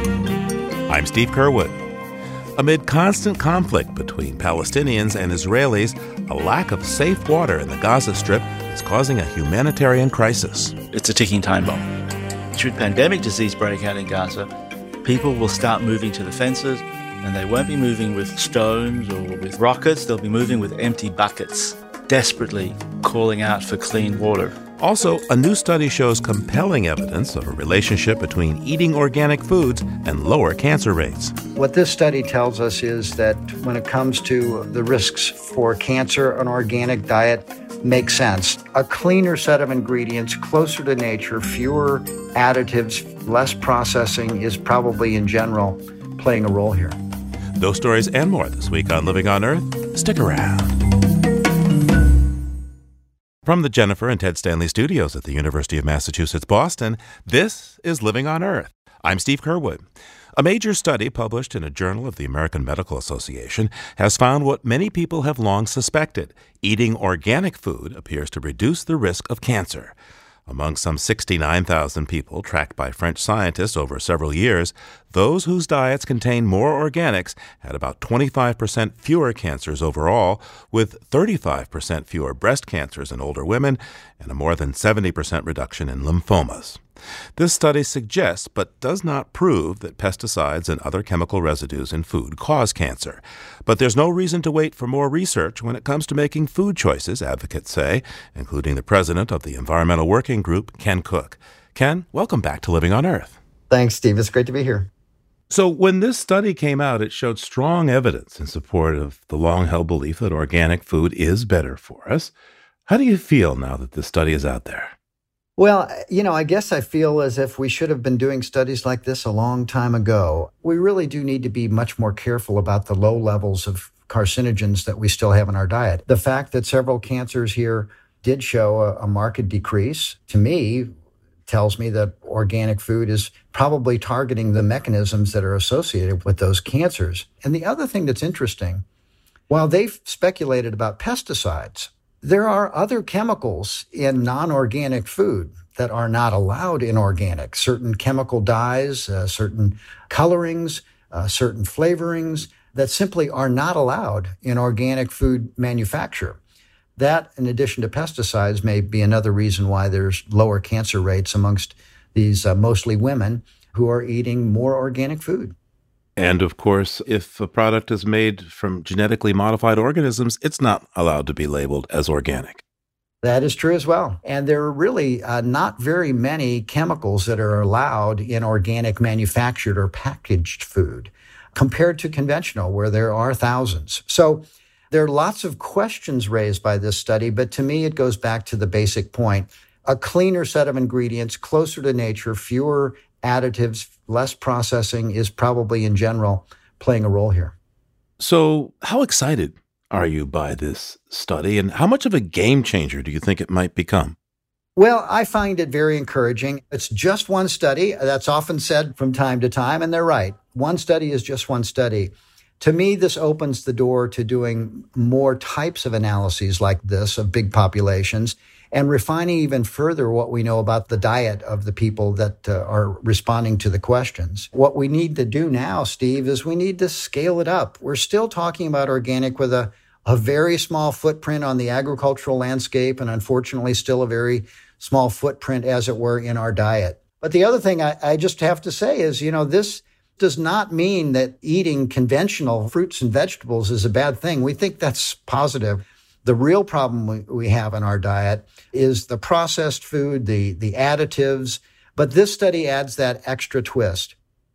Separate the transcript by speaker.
Speaker 1: I'm Steve Curwood. Amid constant conflict between Palestinians and Israelis, a lack of safe water in the Gaza Strip is causing a humanitarian crisis.
Speaker 2: It's a ticking time bomb. Should pandemic disease break out in Gaza, people will start moving to the fences and they won't be moving with stones or with rockets, they'll be moving with empty buckets, desperately calling out for clean water.
Speaker 1: Also, a new study shows compelling evidence of a relationship between eating organic foods and lower cancer rates.
Speaker 3: What this study tells us is that when it comes to the risks for cancer, an organic diet makes sense. A cleaner set of ingredients, closer to nature, fewer additives, less processing is probably in general playing a role here.
Speaker 1: Those stories and more this week on Living on Earth. Stick around. From the Jennifer and Ted Stanley studios at the University of Massachusetts Boston, this is Living on Earth. I'm Steve Curwood. A major study published in a journal of the American Medical Association has found what many people have long suspected eating organic food appears to reduce the risk of cancer. Among some 69,000 people tracked by French scientists over several years, those whose diets contained more organics had about 25% fewer cancers overall, with 35% fewer breast cancers in older women and a more than 70% reduction in lymphomas. This study suggests, but does not prove, that pesticides and other chemical residues in food cause cancer. But there's no reason to wait for more research when it comes to making food choices, advocates say, including the president of the Environmental Working Group, Ken Cook. Ken, welcome back to Living on Earth.
Speaker 3: Thanks, Steve. It's great to be here.
Speaker 1: So, when this study came out, it showed strong evidence in support of the long held belief that organic food is better for us. How do you feel now that this study is out there?
Speaker 3: Well, you know, I guess I feel as if we should have been doing studies like this a long time ago. We really do need to be much more careful about the low levels of carcinogens that we still have in our diet. The fact that several cancers here did show a, a marked decrease, to me, tells me that organic food is probably targeting the mechanisms that are associated with those cancers. And the other thing that's interesting, while they've speculated about pesticides, there are other chemicals in non organic food that are not allowed in organic. Certain chemical dyes, uh, certain colorings, uh, certain flavorings that simply are not allowed in organic food manufacture. That, in addition to pesticides, may be another reason why there's lower cancer rates amongst these uh, mostly women who are eating more organic food.
Speaker 1: And of course, if a product is made from genetically modified organisms, it's not allowed to be labeled as organic.
Speaker 3: That is true as well. And there are really uh, not very many chemicals that are allowed in organic manufactured or packaged food compared to conventional, where there are thousands. So there are lots of questions raised by this study, but to me, it goes back to the basic point. A cleaner set of ingredients, closer to nature, fewer additives, less processing is probably in general playing a role here.
Speaker 1: So, how excited are you by this study, and how much of a game changer do you think it might become?
Speaker 3: Well, I find it very encouraging. It's just one study. That's often said from time to time, and they're right. One study is just one study. To me, this opens the door to doing more types of analyses like this of big populations and refining even further what we know about the diet of the people that uh, are responding to the questions. What we need to do now, Steve, is we need to scale it up. We're still talking about organic with a, a very small footprint on the agricultural landscape and unfortunately still a very small footprint, as it were, in our diet. But the other thing I, I just have to say is, you know, this does not mean that eating conventional fruits and vegetables is a bad thing. We think that's positive. The real problem we, we have in our diet is the processed food, the, the additives, but this study adds that extra twist.